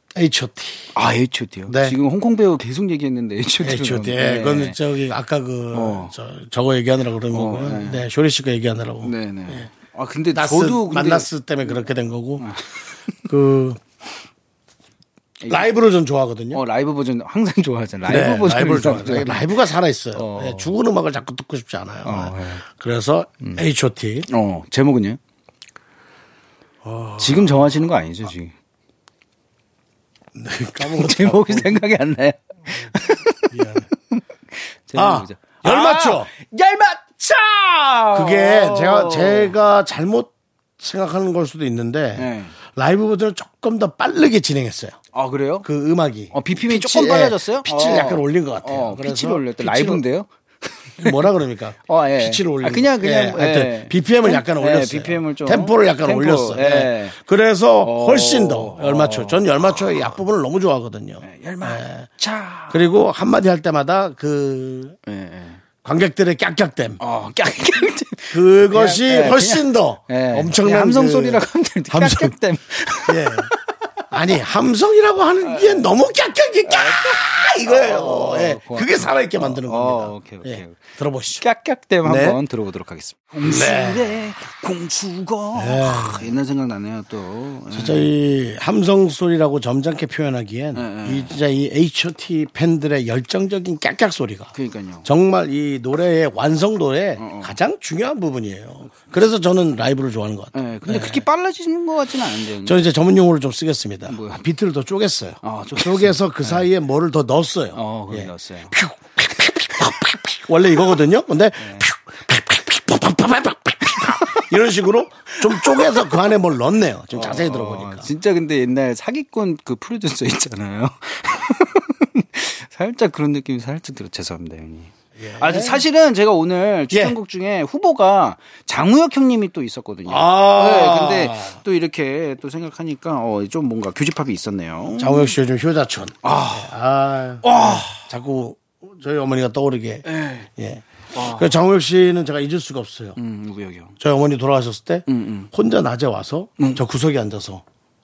H.O.T. 아, H.O.T.요? 네. 지금 홍콩 배우 계속 얘기했는데 H.O.T. 로 H.O.T. 나오는데. 예, 그건 저기, 아까 그, 네. 어. 저, 거 얘기하느라고 그런 거고요. 네. 쇼리 씨가 얘기하느라고. 네, 네. 아, 근데 나스, 저도 근데 아. 만났을 때문에 그렇게 된 거고. 그, 라이브를 좀 좋아하거든요. 어, 라이브 버전 항상 좋아하잖아. 네, 라이브 버전 라이브를 좋아해요. 라이브가 살아있어요. 어. 네, 죽은 음악을 자꾸 듣고 싶지 않아요. 어, 예. 그래서 H.O.T. 어, 제목은요? 아. 지금 정하시는 거 아니죠, 지금? 까먹었다. 제목이 어, 그 생각이 안 나요. 미안해. 아, 제목이죠. 열맞춰. 열맞춰! 그게 아. 제가 제가 잘못 생각하는 걸 수도 있는데 네. 라이브 버전을 조금 더 빠르게 진행했어요. 아, 그래요? 그 음악이. 어, BPM이 피치, 조금 예, 빨라졌어요? 피치를 어. 약간 올린 것 같아요. 어, 그래서 피치를 올렸다. 피치를- 라이브인데요? 뭐라 그럽니까? 어, 예. 피치를 올린 아, 그냥, 거. 그냥, 예, 하여튼 예. BPM을 템- 약간 예, 올렸어요. BPM 을좀 템포를 약간 템포, 올렸어요. 예. 예. 그래서 어. 아. 훨씬 더 열맞춰. 전 열맞춰의 앞부분을 너무 좋아하거든요. 예, 열맞춰. 그리고 한마디 할 때마다 그 예, 예. 관객들의 깍깍댐. 어, 깍깍댐. 그것이 그냥, 예, 훨씬 더 예. 엄청난 그냥 함성 그- 소리라고 하면 되는데 함성- 깍깍댐. 예. 아니 함성이라고 하는 아, 예. 게 너무 깍깍이 깍 이거예요. 예. 어, 고맙습니다. 그게 살아있게 만드는 어, 겁니다. 예. 오케이, 오케이, 오케이. 들어보시죠. 깍깍댐 네. 한번 들어보도록 하겠습니다. 네. 공수래 공수거 아, 옛날 생각 나네요 또. 예. 진짜 이 함성 소리라고 점잖게 표현하기엔 이 진짜 이 H.O.T 팬들의 열정적인 깍깍 소리가 그러니까요. 정말 이 노래의 완성도의 가장 중요한 부분이에요. 그래서 저는 라이브를 좋아하는 것 같아요. 예, 근데 그렇게 빨라지는 것 같지는 않은데요. 저는 이제 전문 용어를 좀 쓰겠습니다. 뭐요? 비트를 더 쪼갰어요. 아, 쪼갰어요. 쪼개서 그 사이에 뭐를 더 넣었어요. 어, 그래 예. 넣었어요. 원래 이거거든요. 근데 이런 식으로 좀 쪼개서 그 안에 뭘 넣었네요. 지금 자세히 어, 들어보니까. 진짜 근데 옛날 사기꾼 그 프로듀서 있잖아요. 살짝 그런 느낌이 살짝 들어 죄송합니다 형님. 아 사실은 제가 오늘 추천곡 중에 후보가 장우혁 형님이 또 있었거든요. 아. 네, 근데 또 이렇게 또 생각하니까 어, 좀 뭔가 교집합이 있었네요. 장우혁 씨 요즘 효자촌. 아, 자꾸 저희 어머니가 떠오르게. 예. 그래서 장우혁 씨는 제가 잊을 수가 없어요. 음, 우혁이 형. 저희 어머니 돌아가셨을 때 혼자 낮에 와서 음. 저 구석에 앉아서